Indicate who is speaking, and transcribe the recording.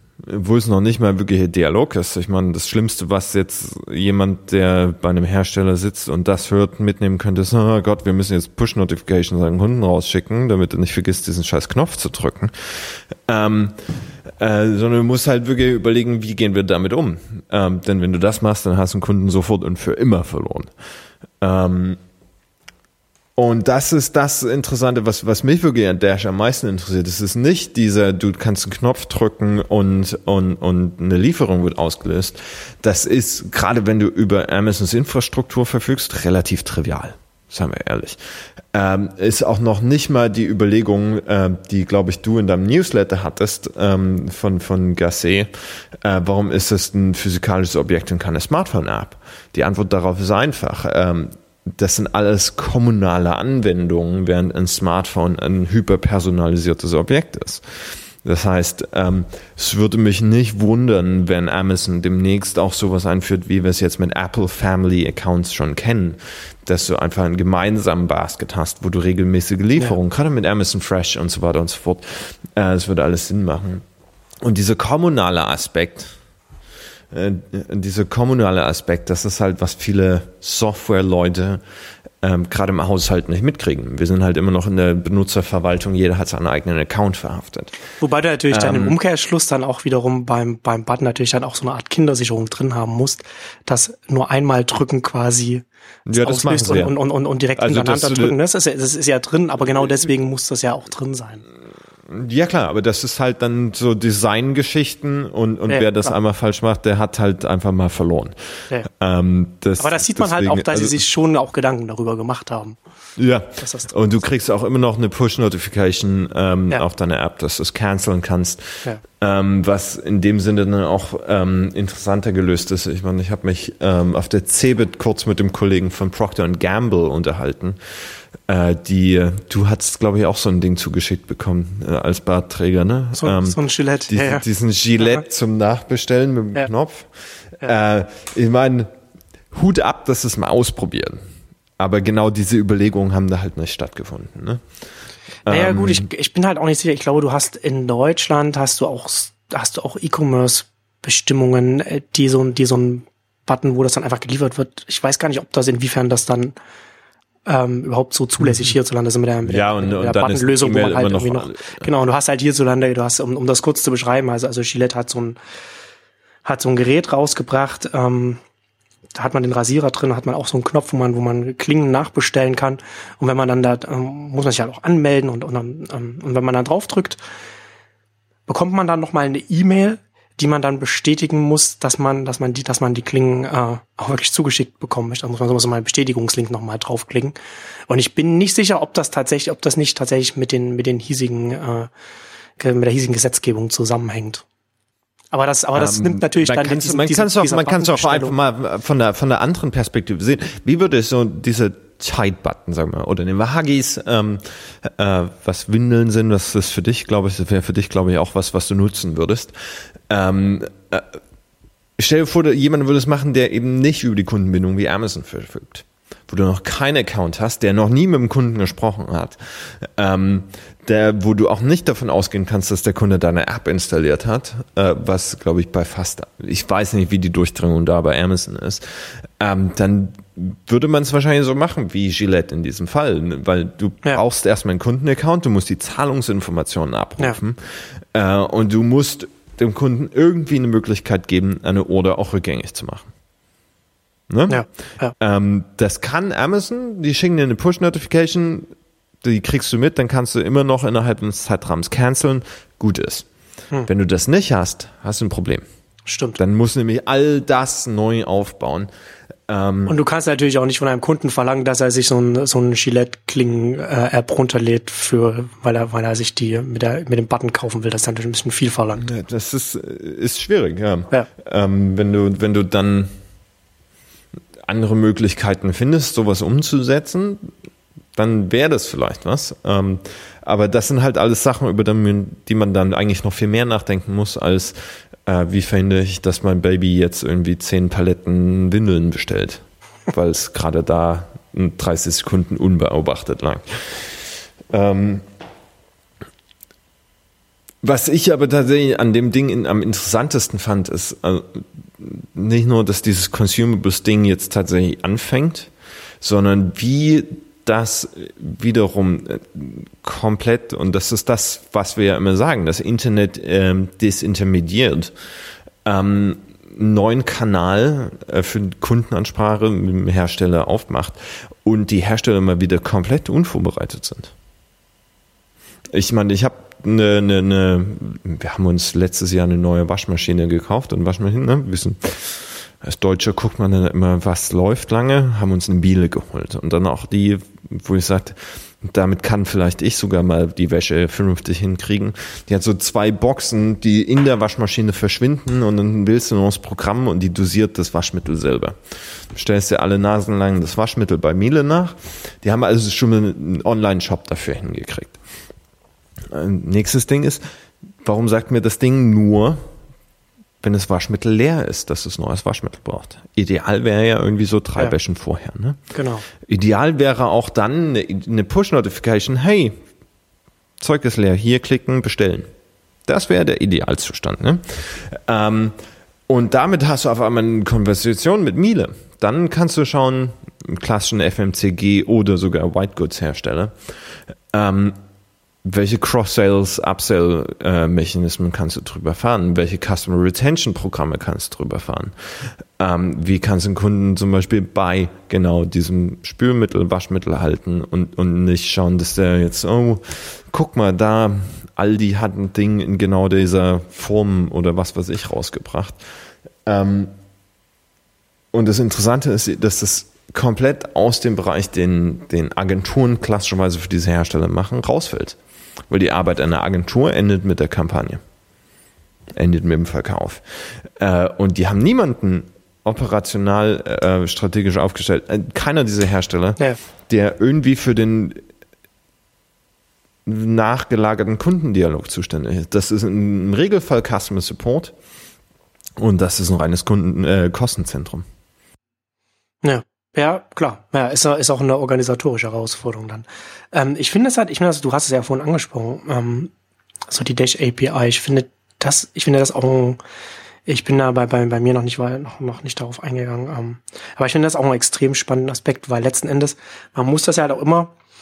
Speaker 1: wo es noch nicht mal wirklich ein Dialog ist. Ich meine, das Schlimmste, was jetzt jemand, der bei einem Hersteller sitzt und das hört, mitnehmen könnte, ist, oh Gott, wir müssen jetzt Push-Notifications an den Kunden rausschicken, damit er nicht vergisst, diesen scheiß Knopf zu drücken. Ähm, äh, sondern du musst halt wirklich überlegen, wie gehen wir damit um. Ähm, denn wenn du das machst, dann hast du einen Kunden sofort und für immer verloren. Ähm, und das ist das Interessante, was, was mich wirklich an Dash am meisten interessiert. Es ist nicht dieser, du kannst einen Knopf drücken und, und, und eine Lieferung wird ausgelöst. Das ist, gerade wenn du über Amazons Infrastruktur verfügst, relativ trivial. Seien wir ehrlich. Ähm, ist auch noch nicht mal die Überlegung, äh, die, glaube ich, du in deinem Newsletter hattest, ähm, von, von Gasset. Äh, warum ist es ein physikalisches Objekt und keine Smartphone-App? Die Antwort darauf ist einfach. Ähm, das sind alles kommunale Anwendungen, während ein Smartphone ein hyperpersonalisiertes Objekt ist. Das heißt, ähm, es würde mich nicht wundern, wenn Amazon demnächst auch sowas einführt, wie wir es jetzt mit Apple Family Accounts schon kennen, dass du einfach einen gemeinsamen Basket hast, wo du regelmäßige Lieferungen, ja. gerade mit Amazon Fresh und so weiter und so fort, äh, das würde alles Sinn machen. Und dieser kommunale Aspekt, äh, dieser kommunale Aspekt, das ist halt, was viele Software-Leute ähm, gerade im Haushalt nicht mitkriegen. Wir sind halt immer noch in der Benutzerverwaltung, jeder hat seinen eigenen Account verhaftet.
Speaker 2: Wobei du natürlich ähm, dann im ähm, Umkehrschluss dann auch wiederum beim, beim Button natürlich dann auch so eine Art Kindersicherung drin haben musst, dass nur einmal drücken quasi
Speaker 1: ja, das auslöst
Speaker 2: und, und, und, und direkt also hintereinander drücken. Das ist, ja, das ist ja drin, aber genau deswegen muss das ja auch drin sein.
Speaker 1: Ja klar, aber das ist halt dann so Designgeschichten und, und ja, wer das klar. einmal falsch macht, der hat halt einfach mal verloren.
Speaker 2: Ja. Ähm, das, aber das sieht man deswegen, halt auch, dass also, sie sich schon auch Gedanken darüber gemacht haben.
Speaker 1: Ja, und du kriegst auch immer noch eine Push-Notification ähm, ja. auf deine App, dass du es canceln kannst, ähm, was in dem Sinne dann auch ähm, interessanter gelöst ist. Ich meine, ich habe mich ähm, auf der CeBIT kurz mit dem Kollegen von Procter Gamble unterhalten die, du hast, glaube ich, auch so ein Ding zugeschickt bekommen äh, als Bartträger, ne?
Speaker 2: So, ähm, so ein Gillette.
Speaker 1: Die,
Speaker 2: ja, ja.
Speaker 1: Diesen Gillette ja. zum Nachbestellen mit dem. Knopf. Äh, ich meine, Hut ab, dass es mal ausprobieren. Aber genau diese Überlegungen haben da halt nicht stattgefunden. Ne?
Speaker 2: Naja, ähm, gut, ich, ich bin halt auch nicht sicher. Ich glaube, du hast in Deutschland hast du auch hast du auch E-Commerce-Bestimmungen, äh, die so, die so ein Button, wo das dann einfach geliefert wird. Ich weiß gar nicht, ob das inwiefern das dann ähm, überhaupt so zulässig mhm. hierzulande. Also mit der, mit
Speaker 1: ja, und,
Speaker 2: der,
Speaker 1: mit der
Speaker 2: Buttonlösung, wo man halt irgendwie noch, genau, und du hast halt hierzulande, du hast, um, um das kurz zu beschreiben, also, also Gillette hat so ein, hat so ein Gerät rausgebracht, ähm, da hat man den Rasierer drin, hat man auch so einen Knopf, wo man, wo man Klingen nachbestellen kann. Und wenn man dann da, ähm, muss man sich halt auch anmelden und, und, ähm, und wenn man dann draufdrückt, bekommt man dann nochmal eine E-Mail, die man dann bestätigen muss, dass man, dass man die, dass man die Klingen äh, auch wirklich zugeschickt bekommen möchte. Da muss man so mal einen Bestätigungslink nochmal draufklicken. Und ich bin nicht sicher, ob das tatsächlich, ob das nicht tatsächlich mit den, mit den hiesigen, äh, mit der hiesigen Gesetzgebung zusammenhängt. Aber das, aber das ähm, nimmt natürlich dann
Speaker 1: kannst, diese, man kann es auch, man kann es auch einfach mal von der von der anderen Perspektive sehen. Wie würde es so diese Tight-Button, sagen wir, oder nehmen wir Huggies, ähm, äh, was Windeln sind, was ist für dich, glaube ich, das wäre für dich, glaube ich, auch was, was du nutzen würdest. Ähm, äh, stell dir vor, jemand würde es machen, der eben nicht über die Kundenbindung wie Amazon verfügt wo du noch keinen Account hast, der noch nie mit dem Kunden gesprochen hat, ähm, der, wo du auch nicht davon ausgehen kannst, dass der Kunde deine App installiert hat, äh, was glaube ich bei fast, ich weiß nicht, wie die Durchdringung da bei Amazon ist, ähm, dann würde man es wahrscheinlich so machen wie Gillette in diesem Fall, weil du ja. brauchst erstmal einen Kundenaccount, du musst die Zahlungsinformationen abrufen ja. äh, und du musst dem Kunden irgendwie eine Möglichkeit geben, eine Order auch rückgängig zu machen. Ne? Ja, ja. Ähm, das kann Amazon, die schicken dir eine Push-Notification, die kriegst du mit, dann kannst du immer noch innerhalb des Zeitraums canceln, gut ist. Hm. Wenn du das nicht hast, hast du ein Problem.
Speaker 2: Stimmt.
Speaker 1: Dann musst du nämlich all das neu aufbauen.
Speaker 2: Ähm, und du kannst natürlich auch nicht von einem Kunden verlangen, dass er sich so ein, so ein Gillette-Klingen-App runterlädt, für, weil er, weil er sich die mit, der, mit dem Button kaufen will. Das ist natürlich ein bisschen viel verlangt.
Speaker 1: Das ist, ist schwierig, ja. ja. Ähm, wenn du, wenn du dann andere Möglichkeiten findest, sowas umzusetzen, dann wäre das vielleicht was. Ähm, aber das sind halt alles Sachen, über die man dann eigentlich noch viel mehr nachdenken muss, als äh, wie verhindere ich, dass mein Baby jetzt irgendwie zehn Paletten Windeln bestellt, weil es gerade da 30 Sekunden unbeobachtet lag. Ähm, was ich aber tatsächlich an dem Ding in, am interessantesten fand, ist also nicht nur, dass dieses Consumables-Ding jetzt tatsächlich anfängt, sondern wie das wiederum äh, komplett, und das ist das, was wir ja immer sagen, das Internet ähm, desintermediiert, ähm, neuen Kanal äh, für Kundenansprache mit dem Hersteller aufmacht und die Hersteller mal wieder komplett unvorbereitet sind. Ich meine, ich habe eine, eine, eine, wir haben uns letztes Jahr eine neue Waschmaschine gekauft und Waschmaschine, ne, wissen, als Deutscher guckt man dann immer, was läuft lange, haben uns eine Biele geholt und dann auch die, wo ich sagte, damit kann vielleicht ich sogar mal die Wäsche vernünftig hinkriegen. Die hat so zwei Boxen, die in der Waschmaschine verschwinden und dann willst du nur das Programm und die dosiert das Waschmittel selber. Du stellst dir alle Nasen lang das Waschmittel bei Miele nach. Die haben also schon einen Online-Shop dafür hingekriegt. Nächstes Ding ist, warum sagt mir das Ding nur, wenn das Waschmittel leer ist, dass es neues Waschmittel braucht? Ideal wäre ja irgendwie so drei
Speaker 2: Ja.
Speaker 1: Wäschen vorher. Ne?
Speaker 2: Genau.
Speaker 1: Ideal wäre auch dann eine, eine Push-Notification, hey, Zeug ist leer, hier klicken, bestellen. Das wäre der Idealzustand. Ne? Ähm, und damit hast du auf einmal eine Konversation mit Miele. Dann kannst du schauen, im klassischen FMCG oder sogar White Goods Hersteller, ähm, welche Cross-Sales, Upsell-Mechanismen kannst du drüber fahren? Welche Customer Retention-Programme kannst du drüber fahren? Ähm, wie kannst du einen Kunden zum Beispiel bei genau diesem Spülmittel, Waschmittel halten und, und nicht schauen, dass der jetzt, oh, guck mal, da, Aldi hat ein Ding in genau dieser Form oder was weiß ich rausgebracht. Ähm, und das Interessante ist, dass das komplett aus dem Bereich, den, den Agenturen klassischerweise für diese Hersteller machen, rausfällt. Weil die Arbeit einer Agentur endet mit der Kampagne. Endet mit dem Verkauf. Äh, und die haben niemanden operational äh, strategisch aufgestellt. Äh, keiner dieser Hersteller,
Speaker 2: Ja.
Speaker 1: der irgendwie für den nachgelagerten Kundendialog zuständig ist. Das ist im Regelfall Customer Support und das ist ein reines Kunden, äh, Kostenzentrum.
Speaker 2: Ja. Ja, klar. Ja, ist, ist auch eine organisatorische Herausforderung dann. Ähm, ich finde es halt, ich das, du hast es ja vorhin angesprochen, ähm, so die Dash API, ich finde das, ich finde das auch, ein, ich bin da bei, bei, bei mir noch nicht, weil, noch, noch nicht darauf eingegangen, ähm, aber ich finde das auch einen extrem spannenden Aspekt, weil letzten Endes, man muss das ja halt auch immer